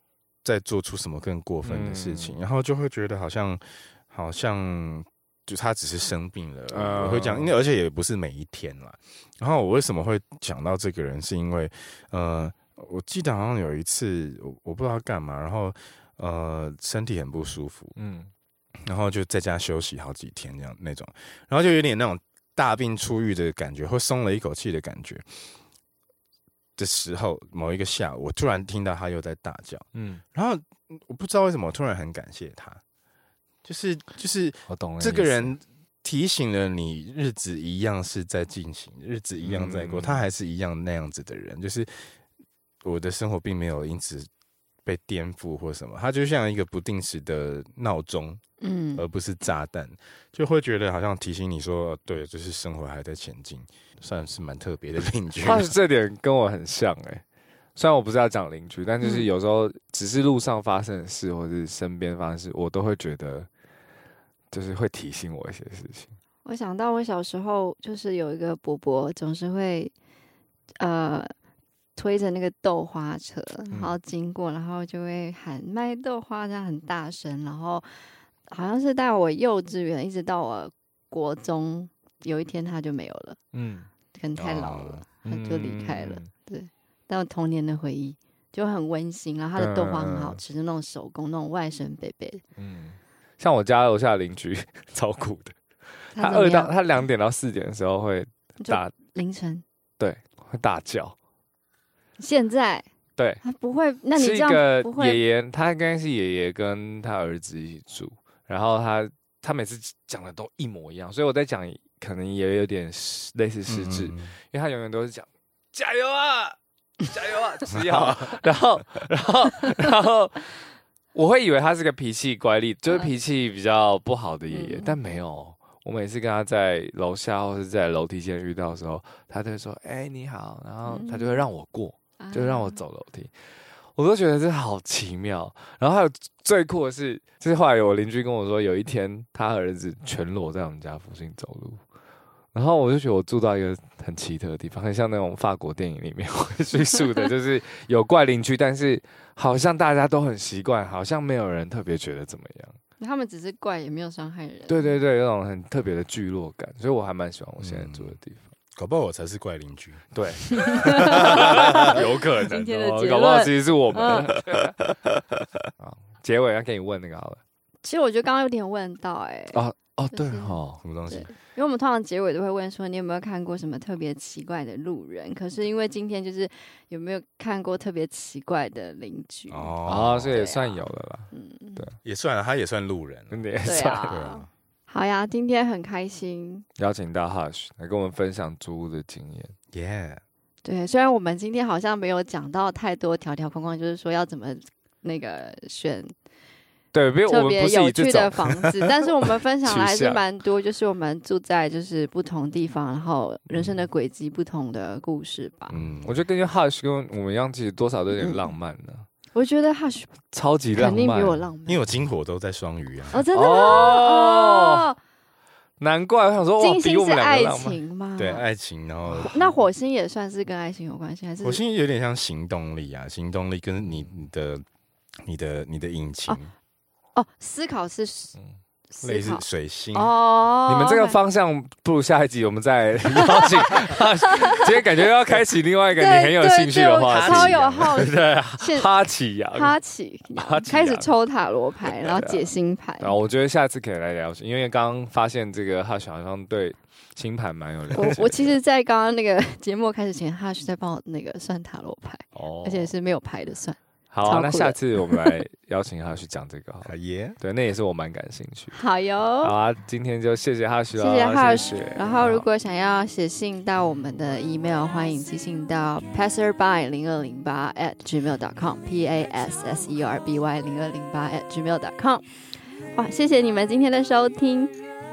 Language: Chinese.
再做出什么更过分的事情，嗯然后就会觉得好像好像就他只是生病了，嗯我会讲，因为而且也不是每一天啦。然后我为什么会讲到这个人，是因为呃，我记得好像有一次我我不知道他干嘛，然后呃身体很不舒服，嗯，然后就在家休息好几天这样那种，然后就有点那种大病初愈的感觉，或松了一口气的感觉的时候，某一个下午，我突然听到他又在大叫，嗯，然后嗯我不知道为什么，我突然很感谢他，就是就是我懂了。这个人提醒了你，日子一样是在进行，日子一样在过，嗯他还是一样那样子的人，就是我的生活并没有因此被颠覆或什么，它就像一个不定时的闹钟，嗯，而不是炸弹，就会觉得好像提醒你说，呃对，就是生活还在前进，算是蛮特别的邻居。话是这点跟我很像哎、虽然我不是要讲邻居，但就是有时候只是路上发生的事，或是身边发生的事，我都会觉得就是会提醒我一些事情。我想到我小时候就是有一个伯伯，总是会呃推着那个豆花车，然嗯后经过，然后就会喊卖豆花，这样很大声，然后好像是带我幼稚园一直到我国中，有一天他就没有了，嗯，可能太老哦了，他就离开了。嗯但我童年的回忆就很温馨，然后它的豆花很好嗯吃，就那种手工那种外甥贝贝，嗯，像我家楼下邻居 超苦的，他它怎么二到样？他两点到四点的时候会就大凌晨。会大叫，现在对，他不会，那你是这一样个不爷会爷，他应该是爷爷跟他儿子一起住，然后他他每次讲的都一模一样，所以我在讲可能也有点失类似失智，嗯，因为他永远都是讲加油啊，加油啊，只要，然后，然后，然后，我会以为他是个脾气乖戾，就是脾气比较不好的爷爷，嗯但没有。我每次跟他在楼下或是在楼梯间遇到的时候，他都会说：“哎、你好。”然后他就会让我过，就让我啊走楼梯。我都觉得这好奇妙。然后还有最酷的是，就是后来我邻居跟我说，有一天他儿子全裸在我们家附近走路，然后我就觉得我住到一个很奇特的地方，很像那种法国电影里面 会叙述的，就是有怪邻居，但是好像大家都很习惯，好像没有人特别觉得怎么样。嗯他们只是怪，也没有伤害人。对对对，有那种很特别的聚落感，所以我还蛮喜欢我现在住的地方。搞不好我才是怪邻居。 对，有可能、哦，今天的结搞不好论其实是我们。嗯， 啊，结尾要给你问那个好了。其实我觉得刚刚有点问到哎、啊哦，就对是哦，什么东西？因为我们通常结尾都会问说你有没有看过什么特别奇怪的路人，可是因为今天就是有没有看过特别奇怪的邻居？啊，所以对也啊算有了啦，嗯，对哦也算了，他也嗯算路人。真的也对算。啊，好呀，今天很开心。邀请到 Hush 来跟我们分享租屋的经验。耶，对，虽然我们今天好像没有讲到太多条条框框，就是说要怎么那个选对，因为特我们别不是有以这趣的种房子，但是我们分享的 还取是向蛮多，就是我们住在就是不同地方，然后人嗯生的轨迹不同的故事吧。嗯，我觉得跟 Hush 跟我们一样，其实多少都有点浪漫呢、我觉得 Hush 嗯超级浪肯定漫，比我浪因漫为我金火都在双鱼啊。哦，真的吗？哦哦，难怪我想说，哇，金比星我是们两爱个浪漫。情吗？对，。爱情，然后那火星也算是跟爱情有关系，还是我现在有点像行动力啊，行动力跟你你的、你的、你的引擎，哦？思考是思嗯类似考水星。哦。你们这个方向，不如下一集我们 再邀请 Hush。今天感觉要开启另外一个对你很有对兴趣对的我话超题，有好 奇。对，现哈奇呀，哈奇哈奇开始啊抽塔罗 牌，然后解星牌。然后啊我觉得下次可以来聊，因为刚刚发现这个 Hush 好像对星盘蛮有 了我解我其实，在刚刚那个 节目开始前，他是在帮我那个算塔罗牌，哦而且是没有牌的算。好超啊，酷那的下次我们来邀请 Hush 讲这个好了啊。耶！对，那也是我蛮感兴趣的。好好哟，啊，今天就谢谢 Hush 谢啦哦谢谢 Hush 谢。然后，如果想要写信到我们的 email，欢迎寄信到 passerby 零二零八 at gmail.com，p a s s e r b y 零二零八 at gmail.com。哇，谢谢你们今天的收听，